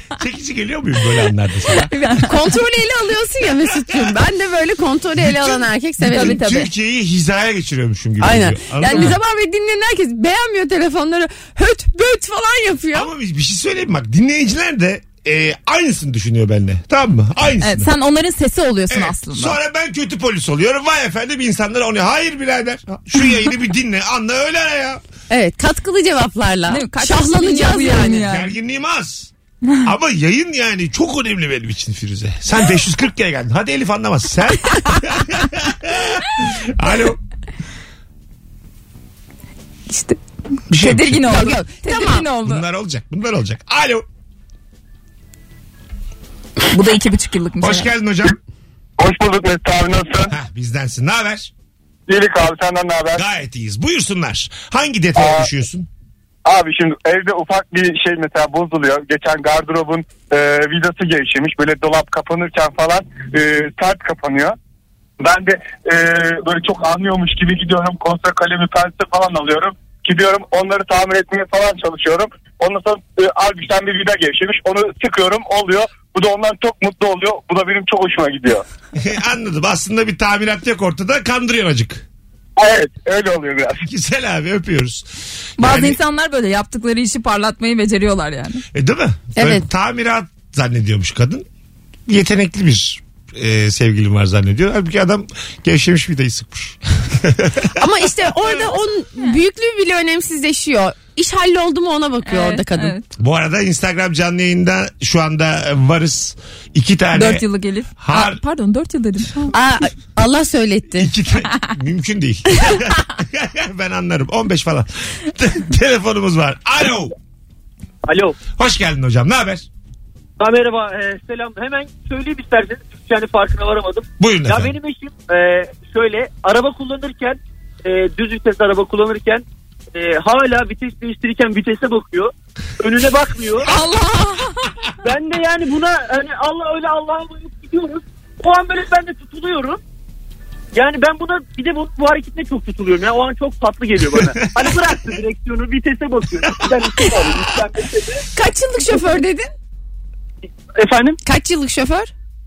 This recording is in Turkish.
Çekici geliyor muyum böyle anlarda sana? kontrolü ele alıyorsun ya Mesut'cum. Ben de böyle kontrolü ele alan erkek severim. Tabii, tabii. Türkiye'yi hizaya geçiriyormuşum gibi. Aynen. geliyor. Anladın Yani mı? bize var ve dinleyen herkes beğenmiyor telefonları. Höt böt falan yapıyor. Ama bir bir şey söyleyeyim bak dinleyiciler de e, aynısını düşünüyor benimle. Tamam mı? Aynısını. Evet, sen onların sesi oluyorsun Evet. aslında. Sonra ben kötü polis oluyorum. Vay efendim insanlar onu hayır birader. Şu yayını bir dinle. Anla öyle ara ya. Evet katkılı cevaplarla. Değil mi? Kaç kişi Şahlanacağız dinliyor bu yani. yayını ya? Gerginliğim az. Ama yayın yani çok önemli benim için Firuze. Sen 540 kere geldin. Hadi Elif anlamaz. Sen. Alo. İşte Bir şey yok, bir şey tedirgin yok. oldu. Yok, yok. Tedirgin oldu. Bunlar olacak. Bunlar olacak. Alo. Bu da iki buçuk yıllıkmış. Hoş herhalde. geldin hocam. Hoş bulduk Mesut abi nasılsın? Hah bizdensin. Ne haber? İyilik abi senden ne haber? Gayet iyiyiz. Buyursunlar. Hangi detaya Aa. düşüyorsun? Abi şimdi evde ufak bir şey mesela bozuluyor. Geçen gardırobun e, vidası gevşemiş. Böyle dolap kapanırken falan e, sert kapanıyor. Ben de e, böyle çok anlıyormuş gibi gidiyorum. Kontra kalemi pense falan alıyorum. Gidiyorum onları tamir etmeye falan çalışıyorum. Ondan sonra e, albüsten bir vida gevşemiş. Onu sıkıyorum oluyor. Bu da ondan çok mutlu oluyor. Bu da benim çok hoşuma gidiyor. Anladım. Aslında bir tamirat yok ortada. Kandırıyor acık. Evet öyle oluyor biraz. Güzel abi öpüyoruz. Bazı Yani- insanlar böyle yaptıkları işi parlatmayı beceriyorlar yani. E, değil mi? Evet. Böyle tamirat zannediyormuş kadın. Yetenekli bir e, sevgilim var zannediyor. Halbuki adam gevşemiş vidayı sıkmış. Ama işte orada onun büyüklüğü bile önemsizleşiyor. İş halloldu mu ona bakıyor Evet, orada kadın. evet. Bu arada Instagram canlı yayında şu anda varız. İki tane. Dört yıllık Elif. Hani Har- Aa, pardon dört yıl dedim. Ha. Aa, Allah söyletti. İki tane. Mümkün değil. ben anlarım. 15 falan. Telefonumuz var. Alo. Alo. Hoş geldin hocam. Ne haber? Ha, merhaba e, selam. Hemen söyleyeyim isterseniz. Çünkü yani farkına varamadım. Buyurun Ya efendim. benim eşim e, şöyle araba kullanırken e, düz vites araba kullanırken e, hala vites değiştirirken vitese bakıyor. Önüne bakmıyor. Allah. ben de yani buna hani Allah öyle Allah'a bayılıp gidiyoruz. O an böyle ben de tutuluyorum. Yani ben buna bir de bu, bu hareketine çok tutuluyorum. Yani o an çok tatlı geliyor bana. hani bıraktı direksiyonu vitese bakıyor. Ben şey vitese alayım, ben vitese- Kaç yıllık şoför dedin? Efendim? Kaç yıllık şoför?